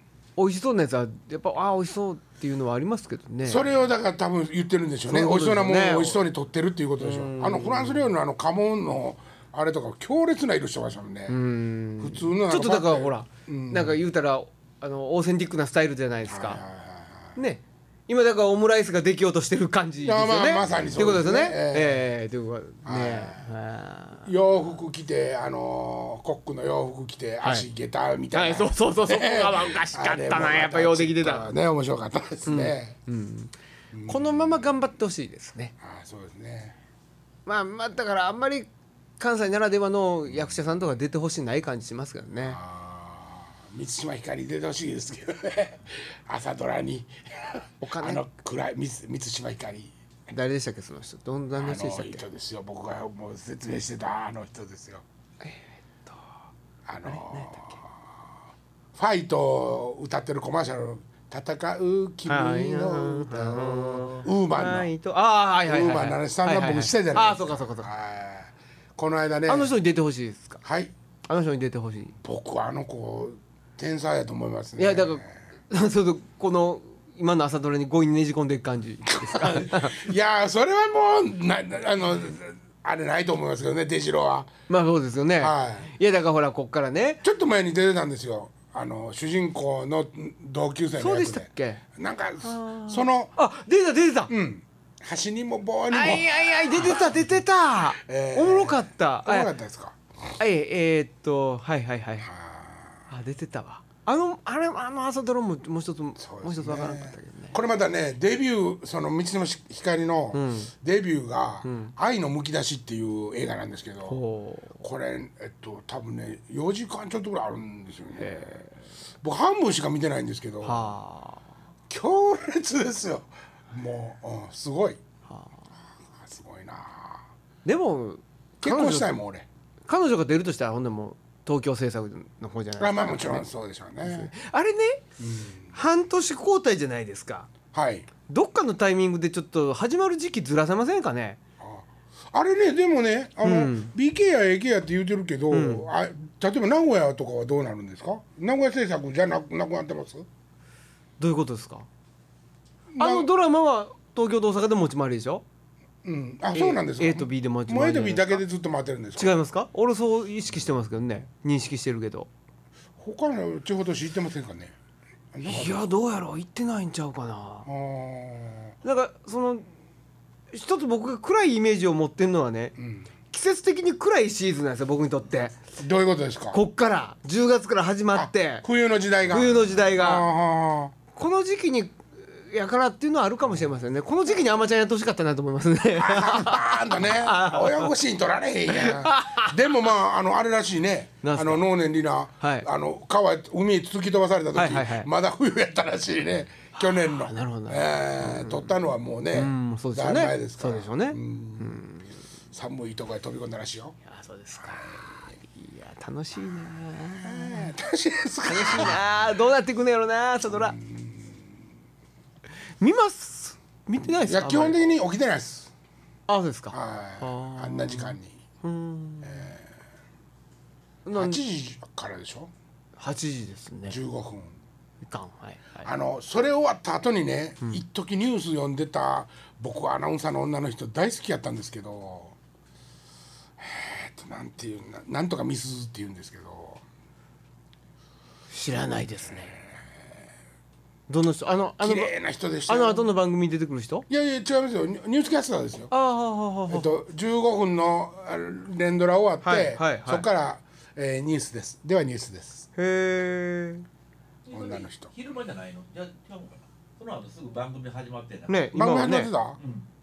美味しそうなやつはやっぱああ美味しそうっていうのはありますけどねそれをだから多分言ってるんでしょうねそういう美こ味しそとですうよなねものを美味しそうに取ってるっていうことでしょうあのフランス料理のあの家紋のあれとか強烈な色してましたもんね普通のちょっとだからほらら、なんか言うたらあのオーセンティックなスタイルじゃないですか、ね今だからオムライスができようとしてる感じですよねいやまあまさにそうといでうことですねすねええということねは洋服着てあのーコックの洋服着て足下駄みいたはいいなそうそう そうそこがおかしかあっれたもまなやっぱようできてちょったとね面白かったですねこのまま頑張ってほしいですねあーそうですねまあまあだからあんまり関西ならではの役者さんとか出てほしいない感じしますけどね満島ひかり出てほしいですけどね 朝ドラにおあ金の暗い満満島ひかり誰でしたっけその人どんなあの話でしたっけ人ですよ僕がもう説明してたあの人ですよあのファイトを歌ってるコマーシャル戦う君の歌をウーマンのはいとああはいはいはいウーマンの話スタンドアップ僕してたじゃあないあーですかそうかそうかそうかはいこの間ねあの人に出てほしいですかはいあの人に出てほしい僕はあの子天才やと思いますねいやだから そうそうこの今の朝ドラに強引にねじ込んでいく 感じですか いやそれはもうななあのあれないと思いますけどね出城はまあそうですよね、、はいやだからほらこっからねちょっと前に出てたんですよあの主人公の同級生の役そうでしたっけなんかそのあ出てた出てた、うん端にも棒にもあいあいあい出てた出てた、えーおもろかった怖かったですかあいえー、っとはいはいはいあ出てたわあのあれあの朝ドラももう一つ、もう一つわからなかったけどねこれまたねデビューその道の光のデビューが「愛のむき出し」っていう映画なんですけど、おーこれえっと多分ね4時間ちょっとぐらいあるんですよね僕半分しか見てないんですけどあ強烈ですよもう、うん、すごいあーすごいなーでも結婚したいんもん俺彼女が出るとしたらほんでもう東京制作の方じゃないですかあまあもちろんそうでしょうねあれね、半年交代じゃないですかはいどっかのタイミングでちょっと始まる時期ずらせませんかねあれねでもねあの、BK や AK やって言うてるけど、あ例えば名古屋とかはどうなるんですか名古屋政策じゃなくなくなってますどういうことですかなあのドラマは東京と大阪で持ち回りでしょうんあそうなんですか A と B で待ちもう回 A りじとゃない B だけでずっと回ってるんです違かいますか俺そう意識してますけどね認識してるけど他の地方都市行ってませんかねなんかいやどうやろう行ってないんちゃうかなあーなんかその一つ僕が暗いイメージを持ってるのはね、季節的に暗いシーズンなんですよ僕にとってどういうことですかこっから10月から始まあって冬の時代が冬の時代があこの時期にやからっていうのはあるかもしれませんねこの時期にあまちゃんやってほしかったなと思います ねーあーなんだね親御しに取られへんやんでもまああのあれらしいねなんあすかの能年里奈、はいあの川海へ突き飛ばされた時、はいはいはいまだ冬やったらしいね去年のなるほどなえー取ったのはもうね、うんそうですよだいぶ前ねですかそらうでしょうね、寒いとこへ飛び込んだらしいよあそうですかいや楽しいなあ楽しいですか楽しいなあどうなっていくのやろな朝ドラ見ます見てないでいすかや基本的に起きてないですあそうですかはいあんな時間にな8ん時からでしょ8時ですね15分時間はいはいあのそれ終わった後にね、一時ニュース読んでた僕はアナウンサーの女の人大好きやったんですけどえーっとなんていうななんとかミスズって言うんですけど知らないですねどの人あのあの綺麗な人でしたあよの後の番組に出てくる人いやいや違いますよニュニュースキャスターですよああはははえっと15分のあ連ドラ終わって、はいはいはいそこから、えーニュースですではニュースですへえ女の人昼間じゃないのじゃ違うのかなその後すぐ番組始まってんだね今番組は始まっねて